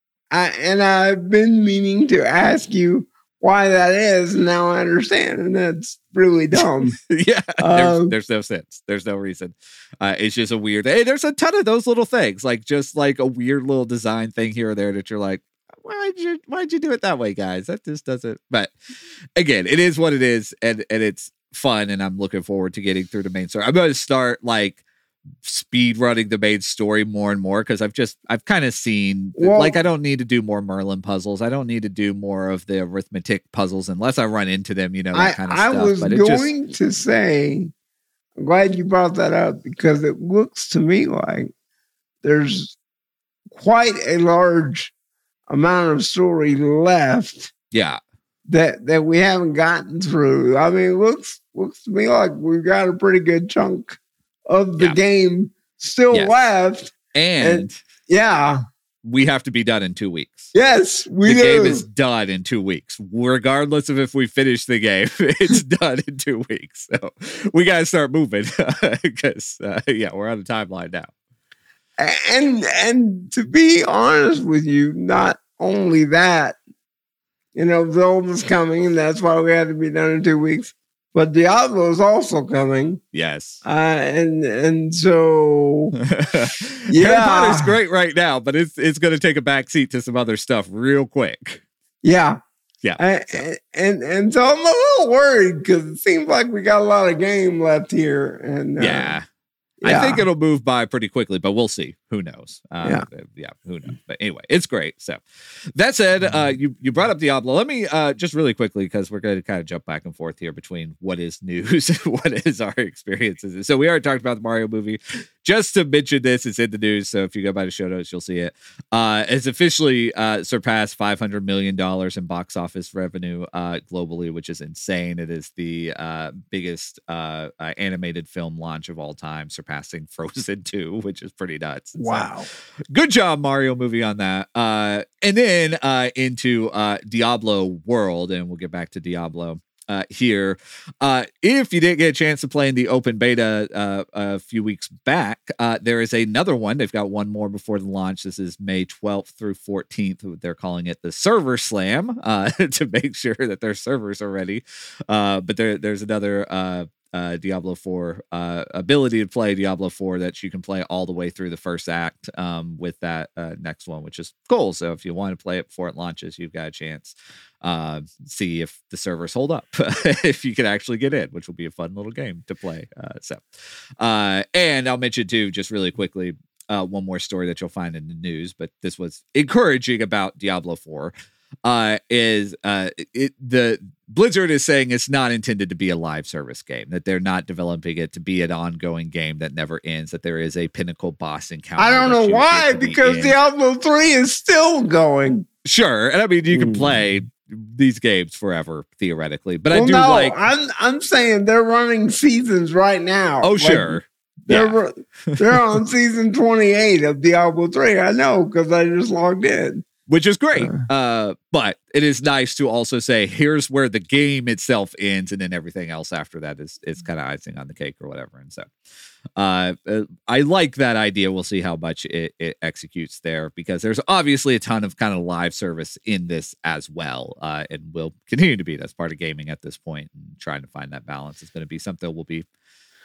I, and I've been meaning to ask you why that is. And now I understand, and that's really dumb. yeah, there's, Um, there's no sense. There's no reason. Uh, it's just a weird. Hey, there's a ton of those little things, like just like a weird little design thing here or there that you're like, why'd you why'd you do it that way, guys? That just doesn't. But again, it is what it is, and and it's fun, and I'm looking forward to getting through the main story. I'm going to start like speed running the main story more and more because I've just I've kind of seen Well- like I don't need to do more Merlin puzzles. I don't need to do more of the arithmetic puzzles unless I run into them, you know, that I, kind of I stuff. was but it just going to say, I'm glad you brought that up because it looks to me like there's quite a large amount of story left yeah. that that we haven't gotten through. I mean, it looks looks to me like we've got a pretty good chunk of the Yeah. game still Yes. left. And, Yeah. we have to be done in two weeks. Yes, we the do. game is done in two weeks, regardless of if we finish the game. It's done in two weeks, so we got to start moving because uh, yeah, we're on a timeline now. And and to be honest with you, not only that, you know, Zelda's coming, and that's why we had to be done in two weeks. But Diablo is also coming, Yes. uh, and and so Harry Yeah. Potter's great right now, but it's it's going to take a back seat to some other stuff real quick. yeah, Yeah. I, and and so I'm a little worried because it seems like we got a lot of game left here, and uh, yeah. Yeah. I think it'll move by pretty quickly, but we'll see. Who knows? Uh, Yeah. yeah, who knows? But anyway, it's great. So that said, uh, Mm-hmm. you you brought up Diablo. Let me uh, just really quickly because we're going to kind of jump back and forth here between what is news and what is our experiences. So we already talked about the Mario movie. Just to mention this, it's in the news. So if you go by the show notes, you'll see it. Uh, it's officially uh, surpassed five hundred million dollars in box office revenue uh, globally, which is insane. It is the uh, biggest uh, uh, animated film launch of all time, surpassing Frozen Two, which is pretty nuts. So, wow. good job mario movie on that uh and then uh into uh diablo world and we'll get back to diablo uh here. Uh if you didn't get a chance to play in the open beta uh a few weeks back uh there is another one. They've got one more before the launch. This is may 12th through 14th they're calling it the server slam uh to make sure that their servers are ready. Uh but there there's another uh Diablo 4 uh, ability to play Diablo 4 that you can play all the way through the first act um, with that uh, next one, which is cool. So if you want to play it before it launches, you've got a chance. Uh, see if the servers hold up, if you can actually get in, which will be a fun little game to play. Uh, so, uh, and I'll mention too, just really quickly, uh, one more story that you'll find in the news, but this was encouraging about Diablo 4 uh, is uh, it, the Blizzard is saying it's not intended to be a live service game, that they're not developing it to be an ongoing game that never ends, that there is a pinnacle boss encounter. I don't know why because in. Diablo three is still going. Sure. And I mean, you can play these games forever, theoretically, but I do no, like. I'm, I'm saying they're running seasons right now. oh, Like, sure. They're Yeah. they're on season 28 of Diablo 3. I know because I just logged in. Which is great. Uh, but it is nice to also say here's where the game itself ends, and then everything else after that is is kind of icing on the cake or whatever. And so, uh, uh, I like that idea. We'll see how much it, it executes there because there's obviously a ton of kind of live service in this as well, uh, and will continue to be. That's part of gaming at this point, and trying to find that balance is going to be something we'll be